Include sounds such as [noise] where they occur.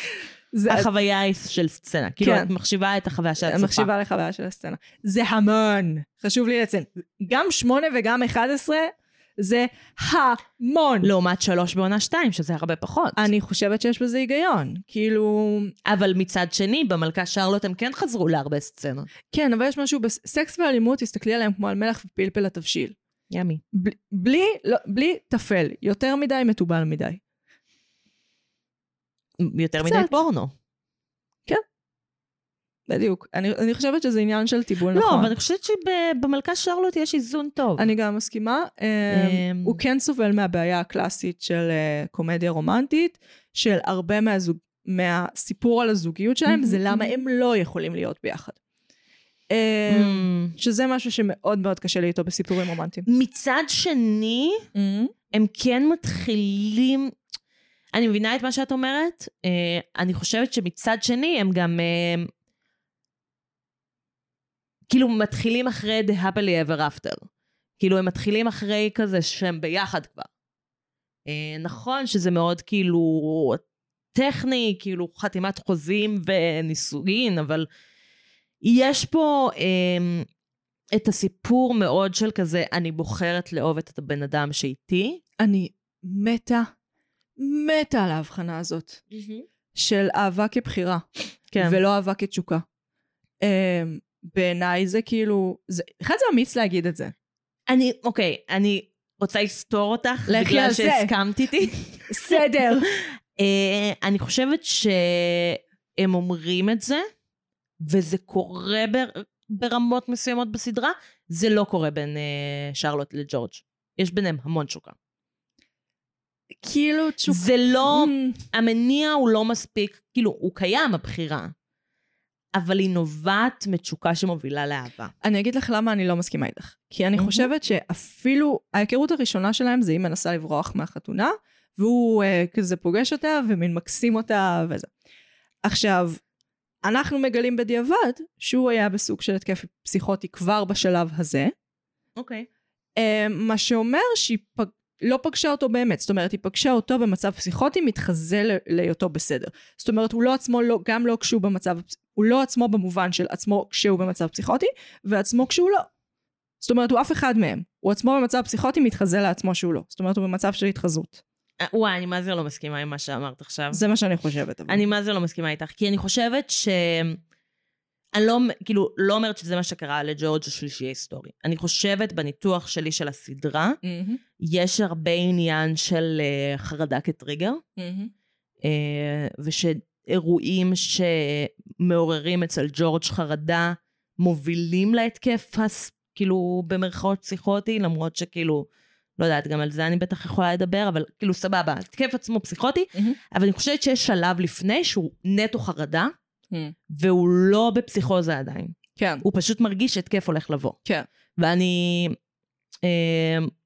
זה החוויה היא של סצנה. כאילו, כן. את מחשיבה את החוויה של אני הצופה. מחשיבה לחוויה של הסצנה. זה המון, חשוב לי לציין. גם שמונה וגם אחד עשרה, זה המון. לעומת שלוש בעונה שתיים, שזה הרבה פחות. אני חושבת שיש בזה היגיון. כאילו, אבל מצד שני, במלכה שרלוט הם כן חזרו להרבה סצנות. כן, אבל יש משהו בסקס ואלימות, תסתכלי עליהם כמו על מלח ופלפל התבשיל. ימי. בלי, בלי, לא, בלי טפל, יותר מדי, מתובל מדי. יותר קצת. מדי פורנו. כן. בדיוק. אני, אני חושבת שזה עניין של טיבול לא, נכון. אבל אני חושבת שבמלכה שרלוט יש איזון טוב. אני גם מסכימה. אמ, אוקיי. אמ, הוא כן סובל מהבעיה הקלאסית של אה, קומדיה רומנטית, של הרבה מהזוג... מהסיפור על הזוגיות שלהם, Mm-hmm, זה למה הם לא יכולים להיות ביחד. אמ, אמ, שזה משהו שמאוד מאוד קשה לי איתו בסיפורים רומנטיים. מצד שני, הם כן מתחילים... אני מבינה את מה שאת אומרת. אה, אני חושבת שמצד שני הם גם... אה, כאילו מתחילים אחרי The Happily Ever After. כאילו הם מתחילים אחרי כזה שהם ביחד כבר. אה, נכון שזה מאוד כאילו טכני, כאילו חתימת חוזים ונישואין, אבל יש פה אה, את הסיפור מאוד של כזה, אני בוחרת לאהוב את הבן אדם שאיתי. אני מתה, מתה על ההבחנה הזאת Mm-hmm. של אהבה כבחירה, כן. ולא אהבה כתשוקה. אמ, בעיניי זה כאילו, זה- אחד זה אמיץ להגיד [laughs] את זה. אני, אוקיי, אני רוצה לסתור אותך, לכי בגלל על זה. שהסכמת איתי. [laughs] בסדר. אה, אני חושבת שהם אומרים את זה, וזה קורה בר... ברמות מסוימות בסדרה, זה לא קורה בין אה, שרלוט לג'ורג'. יש ביניהם המון תשוקה. כאילו תשוקה. זה לא, אמ, המניע הוא לא מספיק, כאילו, הוא קיים, הבחירה, אבל היא נובעת מתשוקה שמובילה לאהבה. אני אגיד לך למה אני לא מסכימה איתך. כי אני מהמם. חושבת שאפילו ההיכרות הראשונה שלהם זה היא מנסה לברוח מהחתונה, והוא אה, כזה פוגש אותה ומין מקסים אותה וזה. עכשיו, אנחנו מגלים בדיעבד שהוא היה בסוג של התקף פסיכוטי כבר בשלב הזה, אוקיי. אה, מה שאומר שהיא פג... לא פגשה אותו באמת, זאת אומרת היא פגשה אותו במצב פסיכוטי מתחזה ל- להיותו בסדר. זאת אומרת הוא לא עצמו לא, גם לא כשהוא במצב, הפס- הוא לא עצמו במובן של עצמו כשהוא במצב פסיכוטי ועצמו כשהוא לא. זאת אומרת הוא אף אחד מהם, הוא עצמו במצב פסיכוטי מתחזה לעצמו שהוא לא, זאת אומרת הוא במצב של התחזות. אה, וואי, אני מה זה לא מסכימה עם מה שאמרת עכשיו. זה מה שאני חושבת. אבל. אני מה זה לא מסכימה איתך, כי אני חושבת ש... אני לא, כאילו, לא אומרת שזה מה שקרה לג'ורג' השלישי ההיסטורי. אני חושבת בניתוח שלי של הסדרה, מהמם, יש הרבה עניין של אה, חרדה כטריגר, מהמם. אה, ושאירועים שמעוררים אצל ג'ורג' חרדה מובילים להתקף, הס, כאילו, במרכאות פסיכוטי, למרות שכאילו, לא יודעת, גם על זה אני בטח יכולה לדבר, אבל כאילו, סבבה, התקף עצמו פסיכוטי, מהמם. אבל אני חושבת שיש שלב לפני שהוא נטו חרדה, Mm. והוא לא בפסיכוזה עדיין. כן. הוא פשוט מרגיש שהתקף הולך לבוא. כן. ואני אה,